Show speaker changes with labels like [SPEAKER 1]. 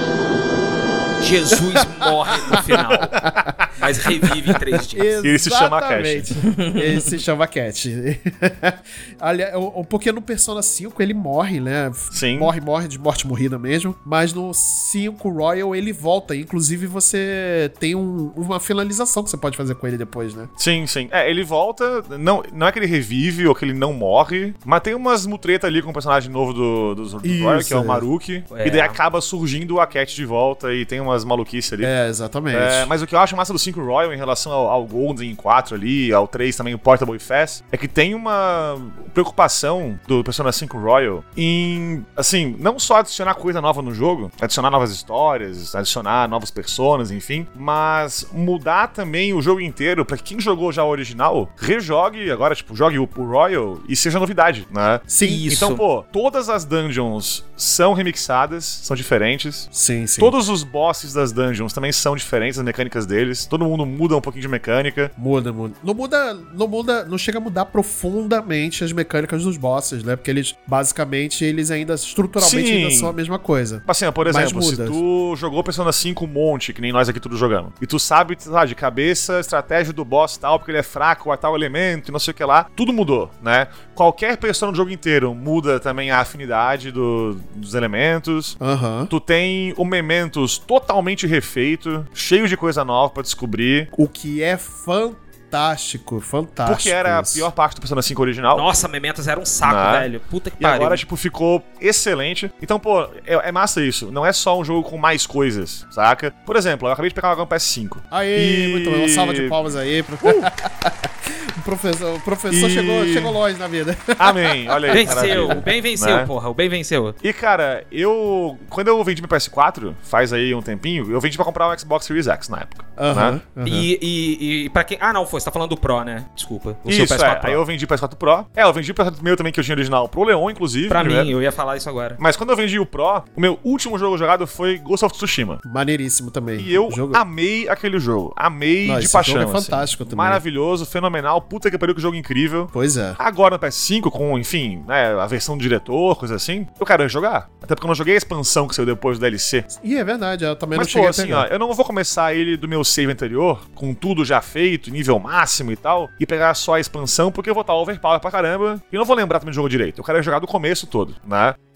[SPEAKER 1] Jesus morre no final, mas revive em três dias.
[SPEAKER 2] E ele se chama
[SPEAKER 3] Exatamente. Ele se chama Cat. Aliás, o- o- porque no Persona 5 ele morre, né?
[SPEAKER 2] Sim.
[SPEAKER 3] Morre, morre de morte morrida mesmo. Mas no 5 Royal ele volta. Inclusive você tem um- uma finalização que você pode fazer com ele depois, né?
[SPEAKER 2] Sim, sim. É, ele volta. Não, não é que ele revive ou que ele não morre, mas tem umas mutretas ali com o personagem novo do, do, do
[SPEAKER 3] Isso,
[SPEAKER 2] Roy, que é o
[SPEAKER 3] é.
[SPEAKER 2] Maruki.
[SPEAKER 1] É.
[SPEAKER 2] E daí acaba surgindo a Cat de volta e tem umas maluquices ali.
[SPEAKER 3] É, exatamente.
[SPEAKER 2] É, mas o que eu acho massa do 5 Royal em relação ao, ao Golden 4 ali, ao 3 também, o Portable e Fast, é que tem uma preocupação do Persona 5 Royal em, assim, não só adicionar coisa nova no jogo, adicionar novas histórias, adicionar novos personas, enfim, mas mudar também o jogo inteiro pra quem jogou já o original, rejogue agora, tipo, jogue o, o Royal e seja novidade, né?
[SPEAKER 3] Sim,
[SPEAKER 1] Isso.
[SPEAKER 2] Então, pô, todas as dungeons são remixadas, são diferentes.
[SPEAKER 3] Sim, sim.
[SPEAKER 2] Todos os bosses das dungeons também são diferentes, as mecânicas deles. Todo mundo muda um pouquinho de mecânica.
[SPEAKER 3] Muda, muda. Não muda, não muda, não chega a mudar profundamente as mecânicas dos bosses, né? Porque eles, basicamente, eles ainda, estruturalmente,
[SPEAKER 2] Sim.
[SPEAKER 3] ainda são a mesma coisa.
[SPEAKER 2] Assim, ó, por
[SPEAKER 3] Mas
[SPEAKER 2] exemplo, se
[SPEAKER 3] muda.
[SPEAKER 2] tu jogou Persona 5 um monte, que nem nós aqui tudo jogamos, e tu sabe, sei lá, de cabeça, estratégia do boss e tal, porque ele é fraco a tal elemento e não sei o que lá, tudo mudou, né? Qualquer persona no jogo inteiro muda também a afinidade do- dos elementos.
[SPEAKER 3] Aham.
[SPEAKER 2] Tu tem o Mementos totalmente refeito, cheio de coisa nova pra descobrir,
[SPEAKER 3] O que é fantástico, fantástico.
[SPEAKER 2] porque era a
[SPEAKER 3] isso.
[SPEAKER 2] pior parte do Persona 5 original.
[SPEAKER 1] Nossa, Mementos era um saco,
[SPEAKER 2] Né?
[SPEAKER 1] velho. Puta que
[SPEAKER 2] E
[SPEAKER 1] pariu.
[SPEAKER 2] agora, tipo, ficou excelente. Então, pô, é, é massa isso. Não é só um jogo com mais coisas, saca? Por exemplo, eu acabei de pegar agora um PS5.
[SPEAKER 3] Aê,
[SPEAKER 2] E- Uh!
[SPEAKER 3] muito bem. Uma salva de palmas aí. Pro... o professor, o professor
[SPEAKER 2] E-
[SPEAKER 3] chegou, chegou longe na vida.
[SPEAKER 2] Amém. Olha aí.
[SPEAKER 1] Venceu,
[SPEAKER 2] maravilha.
[SPEAKER 1] o bem venceu,
[SPEAKER 2] Né?
[SPEAKER 1] porra, o bem venceu.
[SPEAKER 2] E, cara, eu. Quando eu vendi meu PS4, faz aí um tempinho, eu vendi pra comprar um Xbox Series X na época.
[SPEAKER 3] Aham.
[SPEAKER 2] né?
[SPEAKER 3] aham.
[SPEAKER 1] E, e, e pra quem. Ah, não, foi, você tá falando do Pro, né? Desculpa. O
[SPEAKER 2] Isso, é.
[SPEAKER 1] Pro.
[SPEAKER 2] Aí eu vendi o PS4 Pro. É, eu vendi o PS4 meu também, que eu tinha original, pro Leon, inclusive.
[SPEAKER 1] Pra
[SPEAKER 2] primeiro.
[SPEAKER 1] mim, eu ia falar isso agora.
[SPEAKER 2] Mas quando eu vendi o Pro, o meu último jogo jogado foi Ghost of Tsushima.
[SPEAKER 3] Maneiríssimo também.
[SPEAKER 2] E eu
[SPEAKER 3] Jogo- é
[SPEAKER 2] amei aquele jogo. Amei
[SPEAKER 3] Não,
[SPEAKER 2] de
[SPEAKER 3] esse
[SPEAKER 2] paixão.
[SPEAKER 3] jogo é
[SPEAKER 2] assim.
[SPEAKER 3] fantástico também.
[SPEAKER 2] Maravilhoso, fenomenal. Puta que pariu, que jogo incrível.
[SPEAKER 3] Pois é.
[SPEAKER 2] Agora no PS5, com, enfim, né, a versão do diretor, coisa assim, eu quero jogar. Até porque eu não joguei a expansão que saiu depois do DLC.
[SPEAKER 3] E é verdade, eu também
[SPEAKER 2] Mas,
[SPEAKER 3] não
[SPEAKER 2] pô,
[SPEAKER 3] cheguei a
[SPEAKER 2] assim, ó,
[SPEAKER 3] pegar.
[SPEAKER 2] eu não vou começar ele do meu save anterior, com tudo já feito, nível máximo e tal, e pegar só a expansão, porque eu vou estar overpower pra caramba, e não vou lembrar também do jogo direito. Eu quero jogar do começo todo, né?